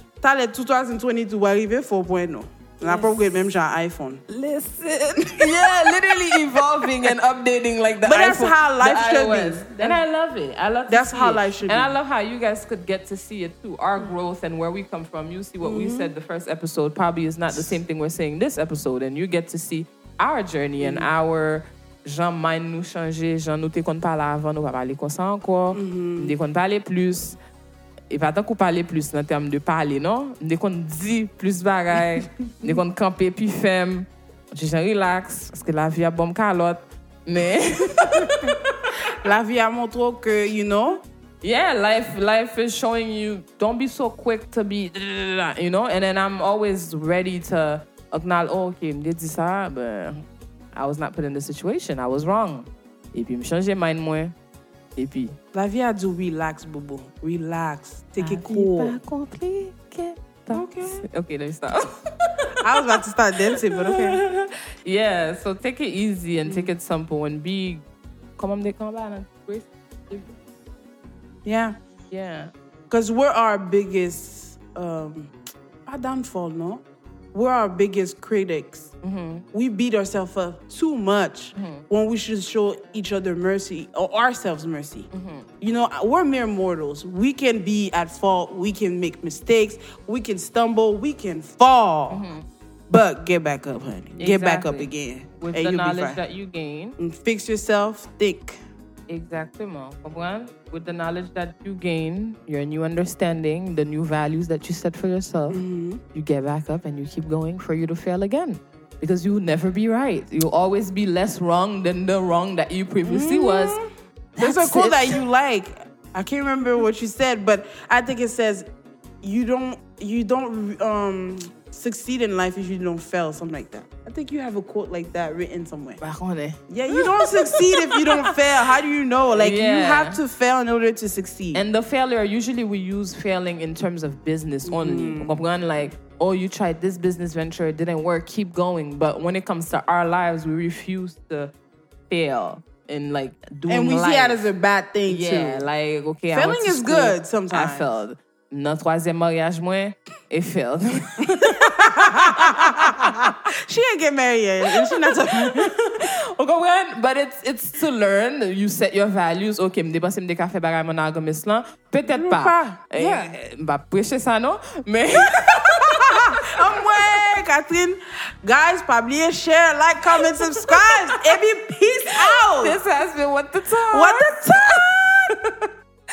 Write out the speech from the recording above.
Tale 2022, we arrive 4.0. And I probably oh. même genre iPhone. Listen. yeah, literally evolving and updating like the But that's iPhone- how the life should iOS. And I love it. I love to That's see how it. life should And be. I love how you guys could get to see it too. Our growth and where we come from. You see what we Mm-hmm. said the first episode probably is not the same thing we're saying this episode. And you get to see our journey and Mm-hmm. our Jean mind nous changer, Jean nous te kon pale avant, nous pa pale kon sa encore, Mm-hmm. nous te kon pale plus. E pa tan kou pale plus nan term de pale, non? Mde kon di plus bagay, mde kon kampe pi fem, jè jen relax, paske la vi a bom kalot. Men, La vie a montré que, you know, yeah, life, life is showing you, don't be so quick to be, you know? And then I'm always ready to acknowledge, oh, ok, mde di sa, ben, I was not put in the situation, I was wrong. E pi m chanje mind mwen, e pi... la vie a dit relax, bobo. Relax. Take it La cool. vie pa komplike. Okay. Ok, let me stop. I was about to start dancing, but okay. Yeah, so take it easy and take it simple and be come on they come back and grace. Yeah. Yeah. Because we're our biggest, um, pas downfall, no? We're our biggest critics. Mm-hmm. We beat ourselves up too much when we should show each other mercy or ourselves mercy. Mm-hmm. You know, we're mere mortals. We can be at fault. We can make mistakes. We can stumble. We can fall. But get back up, honey. Get back up Mm-hmm. Exactly. again. With and the you'll be knowledge fine. that you gain. and fix yourself. Think. Exactement. Comprends? With the knowledge that you gain, your new understanding, the new values that you set for yourself, Mm-hmm. you get back up and you keep going for you to fail again. Because you'll never be right. You'll always be less wrong than the wrong that you previously was. Mm-hmm. There's a That's quote it. that you like. I can't remember what you said, but I think it says you don't you don't um succeed in life if you don't fail, something like that. I think you have a quote like that written somewhere. Back on it. Yeah, you don't succeed if you don't fail. How do you know? Like you Yeah. have to fail in order to succeed. And the failure, usually we use failing in terms of business only. Mm-hmm. Comprend? Like, oh, you tried this business venture, it didn't work, keep going. But when it comes to our lives, we refuse to fail and like doing And we see life. that as a bad thing Yeah, too. like, okay, I Failing went to is school, good I sometimes. failed. Nan troisième mariage mwen, it failed. She didn't get married yet. and She not talking. Okonwen? But it's it's to learn. You set your values. Ok, m depanse m de ka fe bagay monogamous lan. Petet pa. pa. Eh, Mm-hmm. Yeah. M ba preche sa non. Men... I'm way, Catherine. Guys, probably share, like, comment, subscribe. Every peace out. This has been What the Talk. What the